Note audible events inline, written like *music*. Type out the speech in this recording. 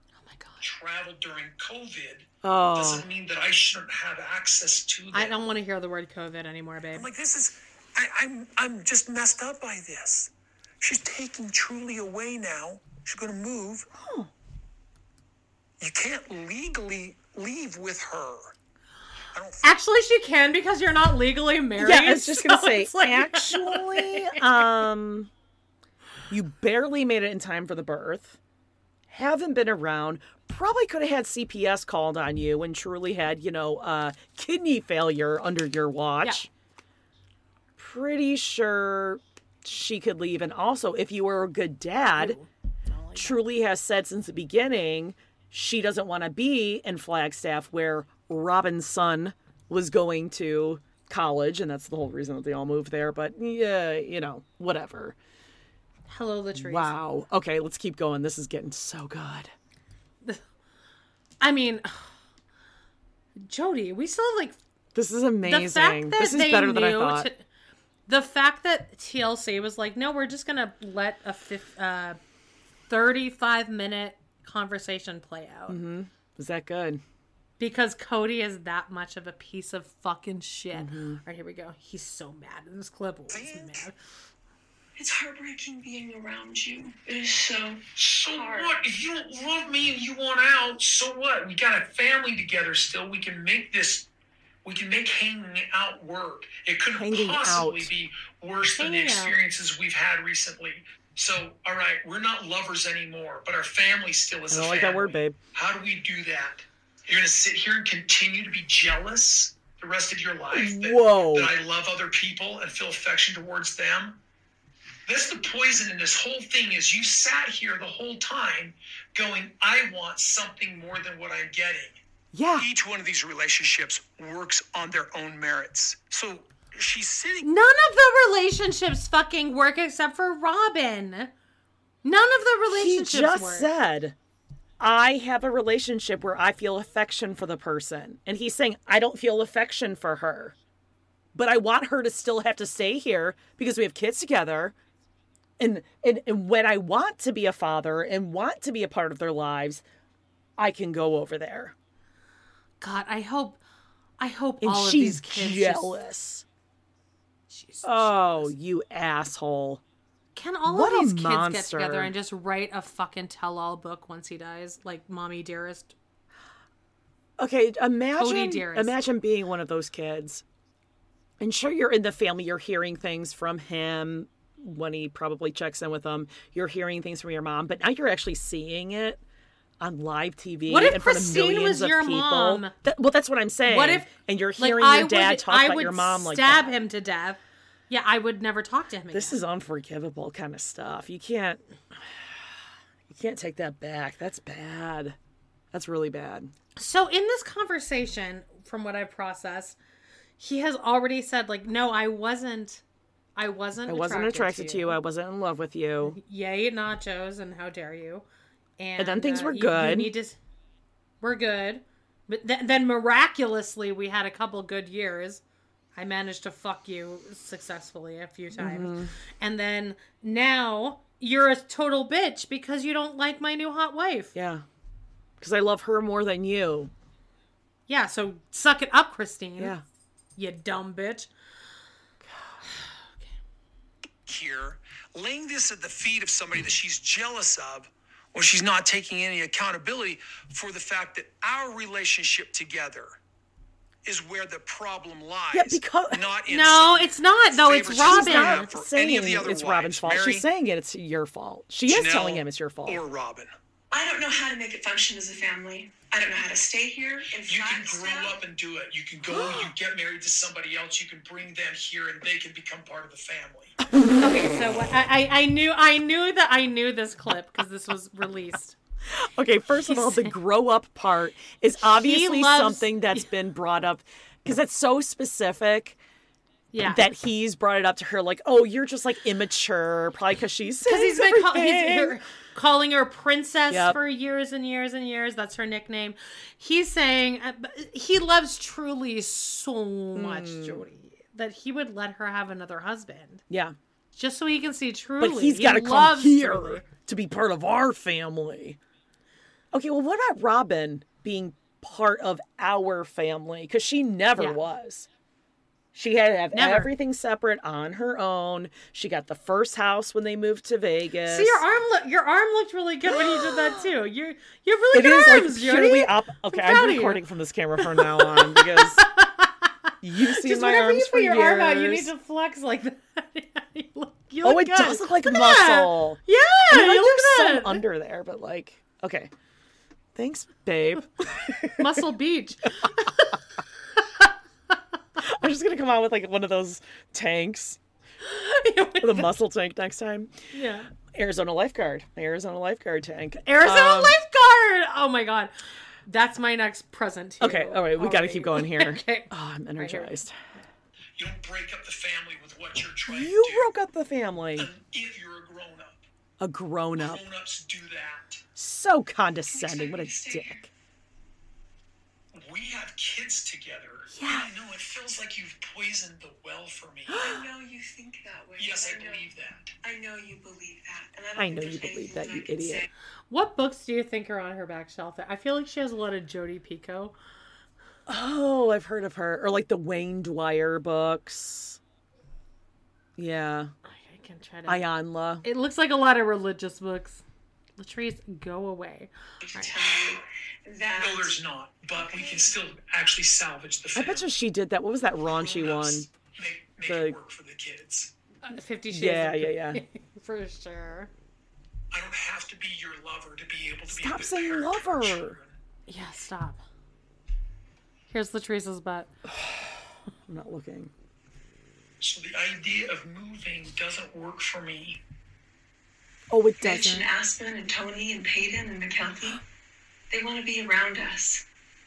travel during COVID Oh. doesn't mean that I shouldn't have access to them. I don't want to hear the word COVID anymore, babe. I'm like, this is, I, I'm, I'm just messed up by this. She's taking Truly away now. She's going to move. Oh. You can't legally leave with her. Actually, she can because you're not legally married. Yeah, I was just gonna so say. it's like- *laughs* actually, um, you barely made it in time for the birth. Haven't been around. Probably could have had CPS called on you and truly had you know uh, kidney failure under your watch. Pretty sure she could leave. And also, if you were a good dad, truly has said since the beginning she doesn't want to be in Flagstaff where Robin's son was going to college, and that's the whole reason that they all moved there. But yeah, you know, whatever. Hello, Latrice. Wow. Okay, let's keep going. This is getting so good. I mean, *sighs* Jody, we still have like This is the fact amazing. that This is they better knew than I thought. to- the fact that TLC was like, no, we're just gonna let a fif- uh, thirty-five minute conversation play out Mm-hmm. Is that good? because Cody is that much of a piece of fucking shit. Mm-hmm. All right, here we go. He's so mad in this clip. He's mad. It's heartbreaking being around you. It is so So hard. what? If you don't love me and you want out, so what? We got a family together still. We can make this. We can make hanging out work. It couldn't Hanging possibly out. be worse than the Hanging out. experiences we've had recently. So, all right, we're not lovers anymore, but our family still I is. a don't like that family. word, babe. How do we do that? You're gonna sit here and continue to be jealous the rest of your life. That, Whoa. That I love other people and feel affection towards them. That's the poison in this whole thing. Is you sat here the whole time, going, "I want something more than what I'm getting." Yeah. Each one of these relationships works on their own merits. So she's sitting. None of the relationships fucking work except for Robin. None of the He relationships just work. said, I have a relationship where I feel affection for the person. And he's saying, I don't feel affection for her. But I want her to still have to stay here because we have kids together. And, and, and when I want to be a father and want to be a part of their lives, I can go over there. God, I hope, I hope And all of she's these kids just- jealous. oh, you asshole. Can all What a of these kids get monster. together and just write a fucking tell-all book once he dies, like "Mommy Dearest"? Okay, imagine Dearest. imagine being one of those kids. And sure you're in the family, you're hearing things from him when he probably checks in with them. You're hearing things from your mom, but now you're actually seeing it on live TV What if in front Christine of millions was your of people. mom? That- well, that's what I'm saying. What if? and you're like, hearing I your dad would, talk I about would your mom like stab that? him to death. Yeah, I would never talk to him. This is unforgivable kind of stuff. You can't *sighs* you can't take that back. That's bad. That's really bad. So in this conversation, from what I've processed, he has already said like, "No, I wasn't. I wasn't. I wasn't attracted to you. I wasn't in love with you. Yay, nachos, and how dare you? And, uh, then things were you- You good. need to. s- We're good, but th- then miraculously we had a couple good years. I managed to fuck you successfully a few times, Mm-hmm. Mhm. and then now you're a total bitch because you don't like my new hot wife. Yeah, because I love her more than you. Yeah, so suck it up, Christine. Yeah. You dumb bitch. here. laying this at the feet of somebody that she's jealous of or she's not taking any accountability for the fact that our relationship together is where the problem lies. Yeah, because not in no, it's not though. Oh, It's favoritism Robin. we have for any of the other it's wives, Robin's fault. Mary, She's saying it. It's your fault. She is Janelle, telling him it's your fault. or Robin. I don't know how to make it function as a family. I don't know how to stay here in You can grow up and do it. You can go. *gasps* you get married to somebody else. You can bring them here, and they can become part of the family. Okay, so what, I, I I knew I knew that I knew this clip because this was *laughs* released. *laughs* Okay, first of all, the grow up part is obviously loves- something that's been brought up because that's so specific. Yeah. That he's brought it up to her, like, oh, you're just like immature, probably *laughs* because she's because he's been call- he's everything. her- calling her princess Yep. for years and years and years. That's her nickname. He's saying uh, b- he loves Truly so much, Mm. Jody, that he would let her have another husband yeah, just so he can see Truly. but he's He got to come loves here Truly. to be part of our family. Okay, well, what about Robin being part of our family? Because she never Yeah. was. She had to have Never. everything separate on her own. She got the first house when they moved to Vegas. See your arm. Look, your arm looked really good when you did *gasps* that too. You're you have really It good is arms, like Jody. purely up. Okay, proud of I'm you. recording from this camera from now *laughs* on because you've seen Just my whenever arms you for put your years. arm out, you need to flex like *laughs* that. you look, you oh, look it good. does look like Look at that. muscle. Yeah, I mean, like, you look there's good. some under there, but like, okay. Thanks, babe. *laughs* Muscle Beach. *laughs* I'm just gonna come out with like one of those *laughs* tanks, with a muscle tank next time. Yeah. Arizona lifeguard, Arizona lifeguard tank. Arizona Um, lifeguard. Oh my god, that's my next present. Oh. To you Okay, all right, we got to keep going already. *laughs* here. okay. Oh, I'm energized. You don't break up the family with what you're trying You to do. broke up the family. If you're a grown up, A grown up. grown ups do that. So condescending. What a dick. We have kids together. Yeah. I know. It feels like you've poisoned the well for *gasps* me. I know you think that way. Yes, but I know- believe that. I know you believe that. And I, don't I think know there's you believe anything that, I you can idiot. say. What books do you think are on her back shelf? I feel like she has a lot of Jodi Pico. Oh, I've heard of her. Or like the Wayne Dwyer books. Yeah. I can try to. Ayanla. It looks like a lot of religious books. Latrice, go away. All right. No, there's not. But we can still actually salvage the I family. bet you she did that. What was that raunchy one? Make, make The- it work for the kids. Fifty Shades. Yeah, of yeah, Grey. yeah. *laughs* For sure. I don't have to be your lover to be able to be. a Stop good saying parent. lover. Yeah, stop. Here's Latrice's butt. *sighs* I'm not looking. So the idea of moving doesn't work for me. Oh, it Mitch doesn't. and Aspen and Tony and Peyton and McKelty, they want to be around us.